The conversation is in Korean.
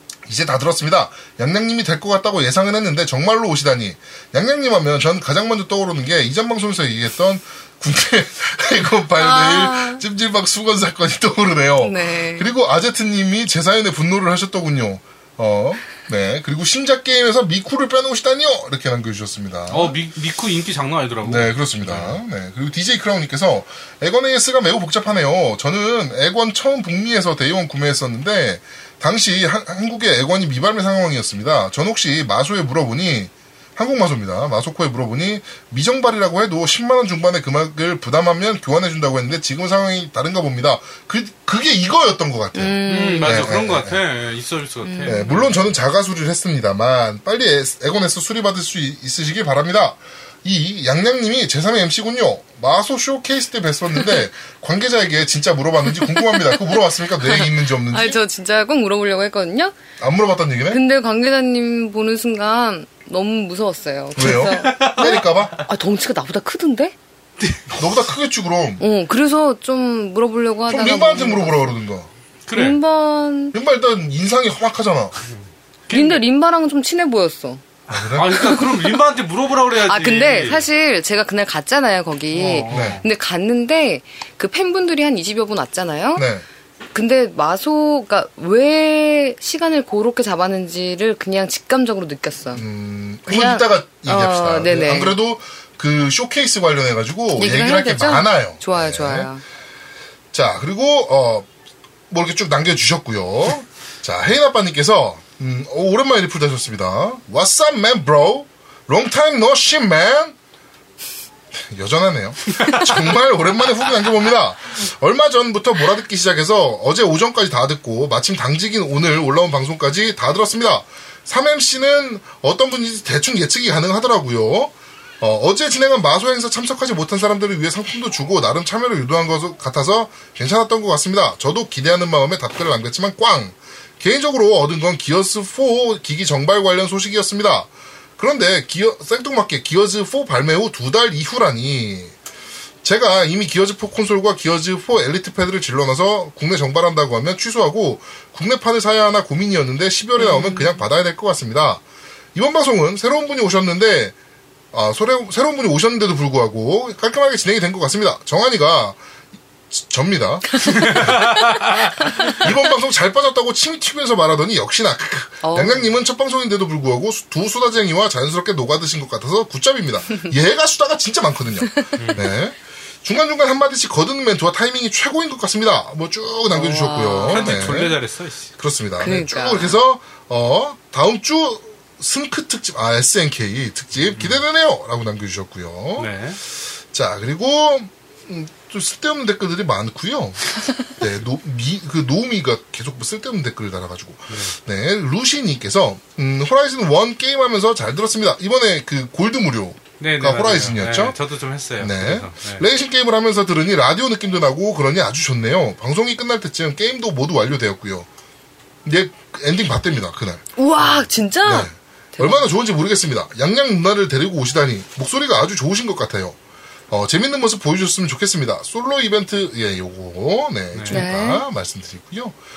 이제 다 들었습니다. 양양님이 될 것 같다고 예상은 했는데 정말로 오시다니. 양양님 하면 전 가장 먼저 떠오르는 게 이전 방송에서 얘기했던 군대 해고 발매일 찜질방 수건 사건이 떠오르네요. 네. 그리고 아제트님이 제 사연에 분노를 하셨더군요. 어, 네. 그리고 신작 게임에서 미쿠를 빼놓으시다니요. 이렇게 남겨주셨습니다. 어, 미, 미쿠 인기 장난 아니더라고. 네, 그렇습니다. 네. 그리고 DJ 크라운님께서 에건 AS가 매우 복잡하네요. 저는 에건 처음 북미에서 대의원 구매했었는데, 당시 한, 한국의 에건이 미발매 상황이었습니다. 전 혹시 마소에 물어보니, 한국 마소입니다. 마소코에 물어보니, 미정발이라고 해도 10만원 중반의 금액을 부담하면 교환해준다고 했는데, 지금 상황이 다른가 봅니다. 그, 그게 이거였던 것 같아요. 음, 맞아. 네, 그런 네, 것 같아. 이 서비스 같아. 음. 네, 물론 저는 자가 수리를 했습니다만 빨리 에- 에곤에서 수리받을 수 있- 있으시길 바랍니다. 이 양양님이 제3의 MC군요. 마소 쇼케이스 때 뵀었는데 관계자에게 진짜 물어봤는지 궁금합니다. 그거 물어봤습니까? 내 얘기 있는지 없는지? 아니, 저 진짜 꼭 물어보려고 했거든요. 안 물어봤단 얘기네? 근데 관계자님 보는 순간 너무 무서웠어요. 왜요? 그래서 때릴까봐? 아, 덩치가 나보다 크던데? 너보다 크겠지 그럼. 어, 그래서 좀 물어보려고 하다가. 그럼 민바한테 물어보라 그러든가. 그래. 음. 림반. 민바 일단 인상이 험악하잖아. 근데 림바랑은 좀 친해 보였어. 아, 그러니까 그럼 림바한테 물어보라 그래야지. 아, 근데 사실 제가 그날 갔잖아요, 거기. 어. 네. 근데 갔는데 그 팬분들이 한 20여 분 왔잖아요. 네. 근데 마소가 왜 시간을 그렇게 잡았는지를 그냥 직감적으로 느꼈어. 음, 그건 그냥- 이따가 얘기합시다. 어, 네네. 안 그래도 그 쇼케이스 관련해가지고 뭐 얘기를 할 게 해야겠죠? 많아요. 좋아요, 네. 좋아요. 자, 그리고, 어, 뭐 이렇게 쭉 남겨주셨고요. 자, 혜인 아빠님께서, 음, 오, 오랜만에 리플 다셨습니다. What's up, man, bro? Long time no shit, man? 여전하네요. 정말 오랜만에 후기 남겨봅니다. 얼마 전부터 몰아듣기 시작해서 어제 오전까지 다 듣고 마침 당직인 오늘 올라온 방송까지 다 들었습니다. 3MC는 어떤 분인지 대충 예측이 가능하더라고요. 어, 제 진행한 마소 행사 참석하지 못한 사람들을 위해 상품도 주고 나름 참여를 유도한 것 같아서 괜찮았던 것 같습니다. 저도 기대하는 마음에 답글을 남겼지만 꽝! 개인적으로 얻은 건 기어스4 기기 정발 관련 소식이었습니다. 그런데 기어, 생뚱맞게 기어즈4 발매 후 두 달 이후라니. 제가 이미 기어즈4 콘솔과 기어즈4 엘리트 패드를 질러놔서 국내 정발한다고 하면 취소하고 국내판을 사야 하나 고민이었는데 12월에 나오면 그냥 받아야 될 것 같습니다. 이번 방송은 새로운 분이 오셨는데 아, 소래- 새로운 분이 오셨는데도 불구하고 깔끔하게 진행이 된 것 같습니다. 정한이가 지- 접니다. 이번 방송 잘 빠졌다고 침이 튀면서 말하더니 역시나 어. 양양님은 첫 방송인데도 불구하고 수- 두 수다쟁이와 자연스럽게 녹아드신 것 같아서 굿잡입니다. 얘가 수다가 진짜 많거든요. 네. 중간중간 한마디씩 거드는 멘트와 타이밍이 최고인 것 같습니다. 뭐 쭉 남겨주셨고요. 편집 네. 어, 졸래 잘했어, 이씨. 그렇습니다. 네, 쭉 그러니까. 이렇게 해서 어 다음 주 승크 특집 아 SNK 특집 기대되네요라고 남겨주셨고요. 음. 네. 자 그리고 음, 좀 쓸데없는 댓글들이 많고요. 네, 노, 미, 그 노미가 계속 뭐 쓸데없는 댓글을 달아가지고 네 루시님께서 음, 호라이즌 1 게임하면서 잘 들었습니다. 이번에 그 골드 무료. 가 네, 네, 그러니까 호라이즌이었죠? 맞아요. 네, 저도 좀 했어요. 네. 그래서, 네. 레이싱 게임을 하면서 들으니 라디오 느낌도 나고 그러니 아주 좋네요. 방송이 끝날 때쯤 게임도 모두 완료되었고요. 이제 엔딩 봤답니다 그날. 우와, 진짜? 네. 얼마나 좋은지 모르겠습니다. 양양 누나를 데리고 오시다니 목소리가 아주 좋으신 것 같아요. 어, 재밌는 모습 보여주셨으면 좋겠습니다. 솔로 이벤트 예 요거 네, 좀 네. 이따 말씀드리고요.